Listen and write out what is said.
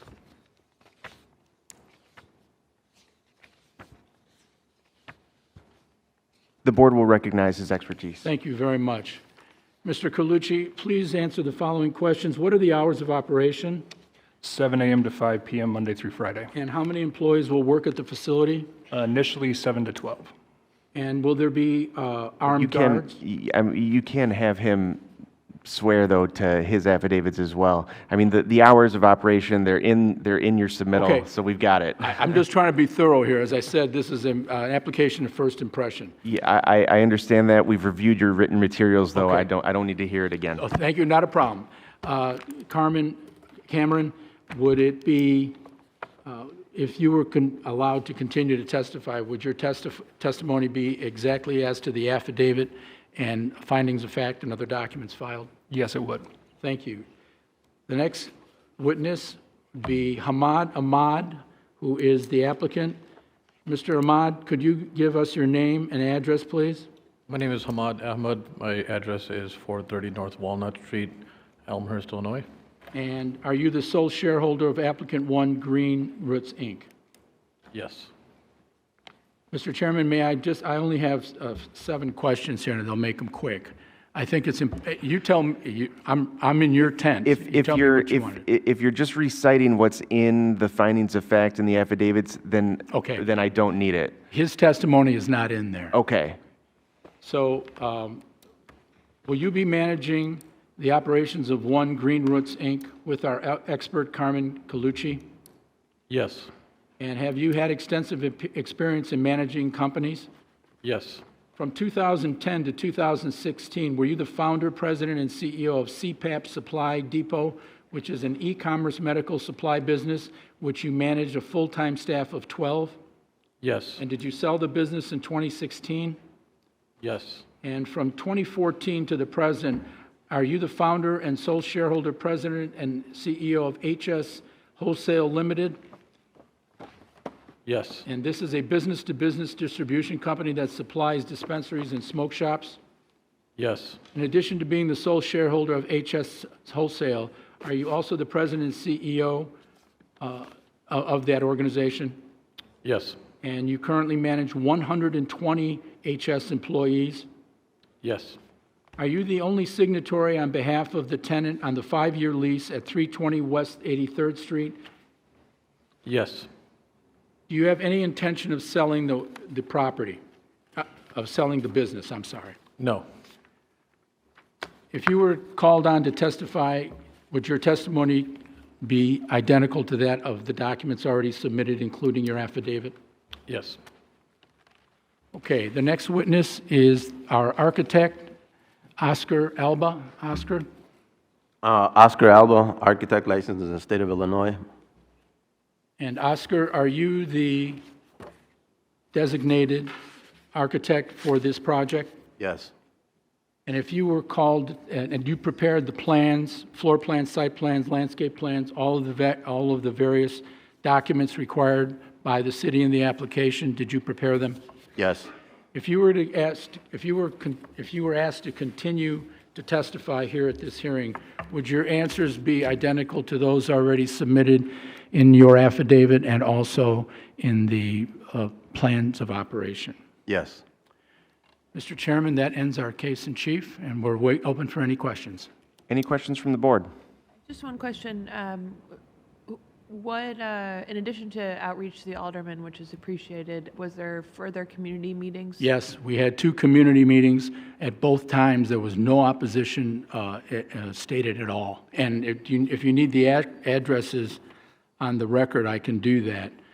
The board will recognize his expertise. Thank you very much. Mr. Colucci, please answer the following questions. What are the hours of operation, 7 AM to 5 PM, Monday through Friday. and how many employees will work at the facility? Uh, Initially, 7 to 12. And will there be uh, You armed can, guards? y- I mean, you can have him swear, though, to his affidavits as well. I mean, the, the hours of operation, they're in, they're in your Okay. submittal, so we've got it. I- I'm just trying to be thorough here. As I said, this is an uh, application of first impression. Yeah, I, I- I understand that. We've reviewed your written materials, though. I Okay. don't, I don't need to hear it again. Oh, thank you, not a problem. Uh, Carmen, Cameron, would it be, uh, if you were con- allowed to continue to testify, would your testif- testimony be exactly as to the affidavit and findings of fact and other documents filed? Yes, it would. Thank you. The next witness would be Hamad Ahmad, who is the applicant. Mr. Ahmad, could you give us your name and address, please? My name is Hamad Ahmed. My address is 430 North Walnut Street, Elmhurst, Illinois. And are you the sole shareholder of applicant one Green Roots, Inc.? Yes. Mr. Chairman, may I just, I only have uh, seven questions here, and they'll make them quick. I think it's, imp- eh, you tell me, you- I'm, I'm in your tent. If, You if tell me you're, what you if, wanted. i- if you're just reciting what's in the findings of fact and the affidavits, then, Okay. then I don't need it. His testimony is not in there. Okay. So um, will you be managing the operations of One Green Roots, Inc. with our e- expert Carmen Colucci? Yes. And have you had extensive ep- experience in managing companies? Yes. From 2010 to 2016, were you the founder, president, and CEO of CPAP Supply Depot, which is an e-commerce medical supply business, which you managed a full-time staff of 12? Yes. And did you sell the business in 2016? Yes. And from 2014 to the present, are you the founder and sole shareholder, president, and CEO of HS Wholesale Limited? Yes. And this is a business-to-business distribution company that supplies dispensaries and smoke shops? Yes. In addition to being the sole shareholder of HS Wholesale, are you also the president and CEO uh, o- of that organization? Yes. And you currently manage 120 HS employees? Yes. Are you the only signatory on behalf of the tenant on the five-year lease at 320 West 83rd Street? Yes. Do you have any intention of selling the, the property, Uh, of selling the business, I'm sorry? No. If you were called on to testify, would your testimony be identical to that of the documents already submitted, including your affidavit? Yes. Okay, the next witness is our architect, Oscar Alba. Oscar? Uh, Oscar Alba, architect licensed in the state of Illinois. And Oscar, are you the designated architect for this project? Yes. And if you were called, and and you prepared the plans, floor plans, site plans, landscape plans, all of the, va- all of the various documents required by the city in the application, did you prepare them? Yes. If you were to ask, if you were, con- if you were asked to continue to testify here at this hearing, would your answers be identical to those already submitted in your affidavit and also in the uh, plans of operation? Yes. Mr. Chairman, that ends our case in chief, and we're wait, open for any questions. Any questions from the board? Just one question. um, w- What, uh, in addition to outreach to the aldermen, which is appreciated, was there further community meetings? Yes, we had two community meetings. At both times, there was no opposition uh, eh, eh, stated at all. And if you, if you need the ad- addresses on the record, I can do that.